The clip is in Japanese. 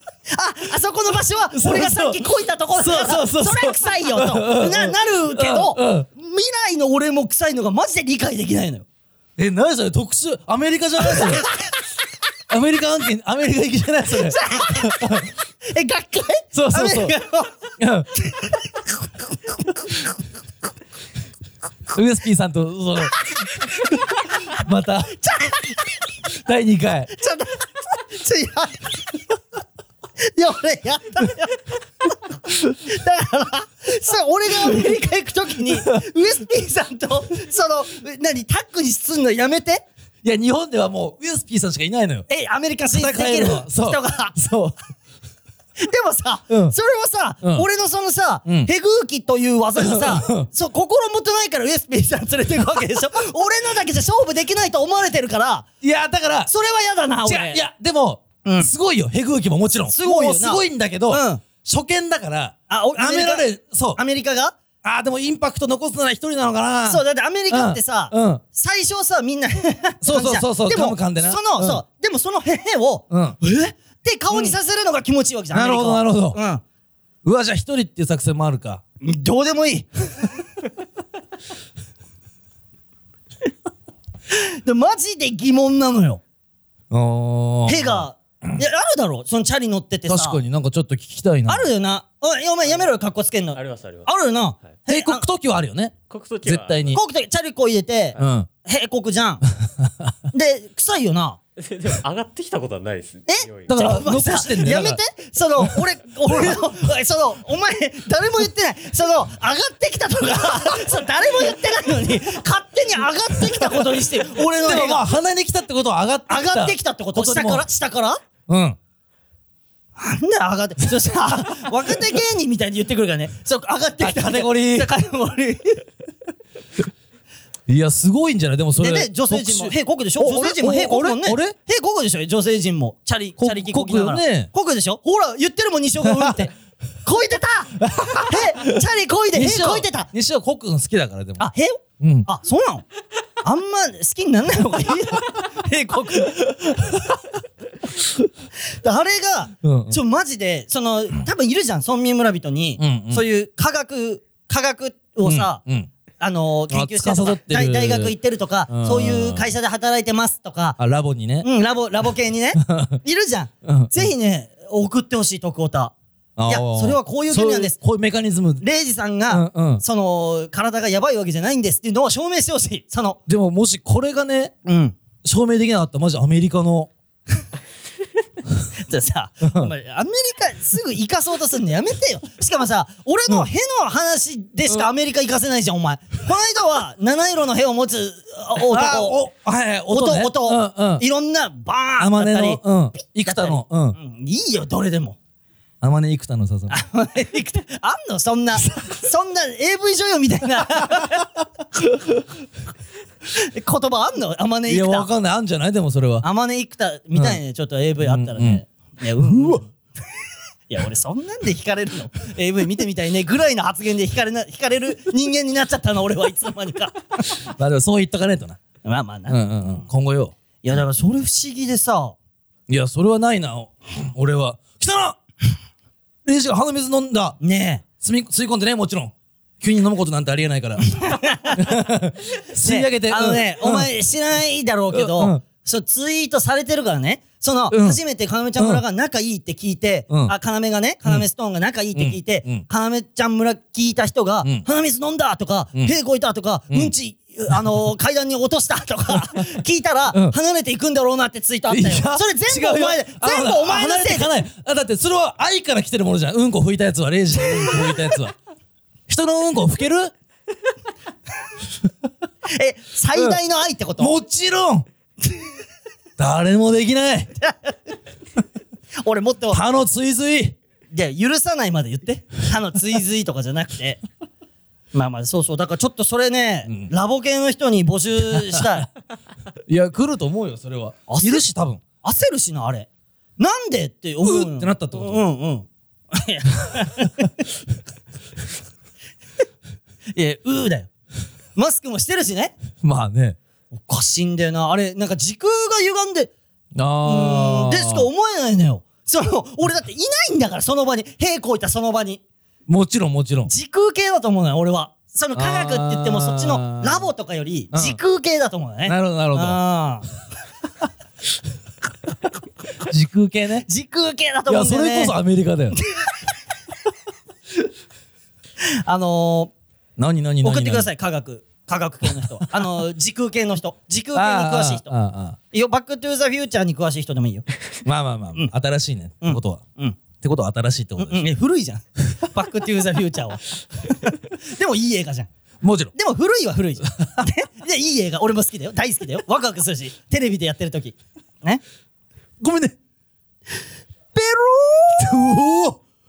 あそこの場所は俺がさっきこいたところだから、そうそうそうそうそれは臭いよと、な、なるけど、うんうん未来の俺も臭いのがマジで理解できない のよ。え、何それ特殊、アメリカじゃないそ れ。アメリカ案件、アメリカ行きじゃないそれ。え、学会そうそうそうアメリカのうんウエスピーさんと、その、また、第2回。ちょっと、ちょ、いや、いや、俺、やったよ。だから、それ俺がアメリカ行くときに、ウエスピーさんと、その、何、タッグにすんのやめて。いや、日本ではもう、ウエスピーさんしかいないのよ。え、アメリカ進出できるのは人そう。が。そう。でもさ、うんそれはさ、うん俺のそのさ、うんヘグーキという技にさ、うんそう、心もとないからウエスピーさん連れていくわけで しょ俺のだけじゃ勝負できないと思われてるから、いや、だから、それは嫌だな、俺。違う、いや、でも、うんすごいよ、ヘグウキももちろん。すごいよなもうすごいんだけど、うん初見だから、あお舐められ、そう。アメリカがあー、でもインパクト残すなら一人なのかな。そう、だってアメリカってさ、うんうん、最初さ、みんな そうそうそうそうでも、噛む噛んでなその、うんそう、でもそのへへを、うんえって顔にさせるのが気持ちいいわけじゃん。うんアメリカはなるほどなうん。うわ、じゃあ一人っていう作戦もあるか。どうでもいい。 でマジで疑問なのよ。おー手。が。いや、あるだろそのチャリ乗っててさ。確かになんかちょっと聞きたいな。あるよな。おい、お前やめろよ、格好つけんの。ああるりますあります。よな。帝国特許はあるよね。国土地は絶対に。こう来て、チャリこう入れて、うん。閉国じゃん。で、臭いよな。 ででも上がってきたことはないです。匂えいだがからじゃあお前さ残してんだよやめてその、俺、 俺の、おいその、お前、誰も言ってない。その、上がってきたとか、 その誰も言ってないのに、勝手に上がってきたことにして、俺ので手もがまあ、鼻に来たってことは上がってき上た。がってきたってことで下もから下からうん。なんだよ上がって、そしたら、若手芸人みたいに言ってくるからね。そう、上がってきた。あカテゴリーカテゴリー。いや、すごいんじゃないでもそれ。で、で、女性陣も、特殊へ、こくでしょお女性陣も、俺へ、こくもんね。俺俺へ、こくでしょ女性陣も。チャリ、チこャリキこきながらこくね。こくでしょほら、言ってるもん、西岡うん って。こいてたへ、チャリこいで、へ、西尾こいてた西尾コックン好きだから、でも。あ、へうん。あ、そうなのあんま好きになんない方 がいいよ。へ、こく。あれが、うんうんちょ、マジで、その、多分いるじゃん、村民村人に、うんうんそういう科学、科学をさ、うんうんあの研究してるとあ司かってる大大学行ってるとか、うんそういう会社で働いてますとか、あ、ラボにね。うん、ラボ、ラボ系に ね、いるじゃうんん。ぜひね、送ってほしい、徳オタ。いや、あーそれはこういう原理なんですそう。こういうメカニズム。レイジさんが、うんうんその、体がやばいわけじゃないんですっていうのを証明してほしい。その、でももしこれがね、うん。証明できなかったらマジアメリカのとさ、お前、アメリカすぐ行かそうとするのやめてよ。しかもさ、俺のへの話でしかアメリカ行かせないじゃん、お前。この間は、七色のへを持つああ男。お、はいはい、音、音、ね。音、うんうん。いろんな、バーン天だ音ったりの、、うん。幾多の、う。うんんいいよ、どれでも。天音幾多のささ。あんのそんな、そんな AV 女優みたいな。言葉あんの天音い生や、田わ。かんない。あんじゃないでもそれは。アマネイクタみたいなね、ちょっと AV あったらね。いや、うん。いや、俺そんなんで惹かれるの。AV 見てみたいね。ぐらいの発言で惹かれな、惹かれる人間になっちゃったの、俺はいつの間にか。まあでもそう言っとかねえとな。まあまあな。うんいうんうん。今後よ。や、だからそれ不思議でさ、いや、それはないな。お俺は。来た なレイジが鼻水飲んだ。ね吸み吸い込んでね、もちろん。急に飲むことなんてありえな いかえ。ら。吸い上げて。ねあのね、うおん前知らないだろうけど、うんうんそう、ツイートされてるからね。その、うん初めてかなめちゃん村が仲いいって聞いて、うんあ、かなめがね、かなめストーンが仲いいって聞いて、うんうんかなめちゃん村聞いた人が、うん鼻水飲んだとか、ん屁こいたとか、うん、ち、あのー階段に落としたと か、聞いたら、うん離れていくんだろうなってツイートあったよ。それ全部お前で、全部お前のせいじだゃない。あ、だってそれは愛から来てるものじゃん。うんこ拭いたやつは、レイジのうんこ拭いたやつは。人のうんこ拭けるえ、最大の愛ってこと、もちろん誰もできない俺もっと、他の追随で許さないまで言って歯の追随とかじゃなくて まあまあそうそうだからちょっとそれね、ラボ系の人に募集した いいや、来ると思うよ、それは。焦いるし、多分。焦るしなあれなんでって思うようーってなったってことうんうんいや いやうーだよマスクもしてるしねまあね。おかしいんだよなあれなんか時空が歪んであうーんー。でしか思えないのよその俺だっていないんだからその場に平行いたその場にもちろん、もちろん。時空系だと思うのよ俺はその科学って言ってもあーそっちのラボとかよりうん時空系だと思うのね、なるほど、なるほど。あー時空系ね。時空系だとい思うんや、だそよねれこそアメリカだよ。あの何何ー、何送ってください。い科学科学系の 人あのー、時空系の人時空系に詳あしいーあー人あーあいやバックトゥーザフューチャーに詳しい人でもいいよーまあまあまあ、新しいね。ってことは。うんってことは新しいってことうんでえ古いじゃんバックトゥーザフューチャーは でもいい映画じゃんす。もちろん。でも古いは古いじゃんいやいい映画俺も好きだよ大好きだよワクワクするしテレビでやってる時ねごめんね。ペローおお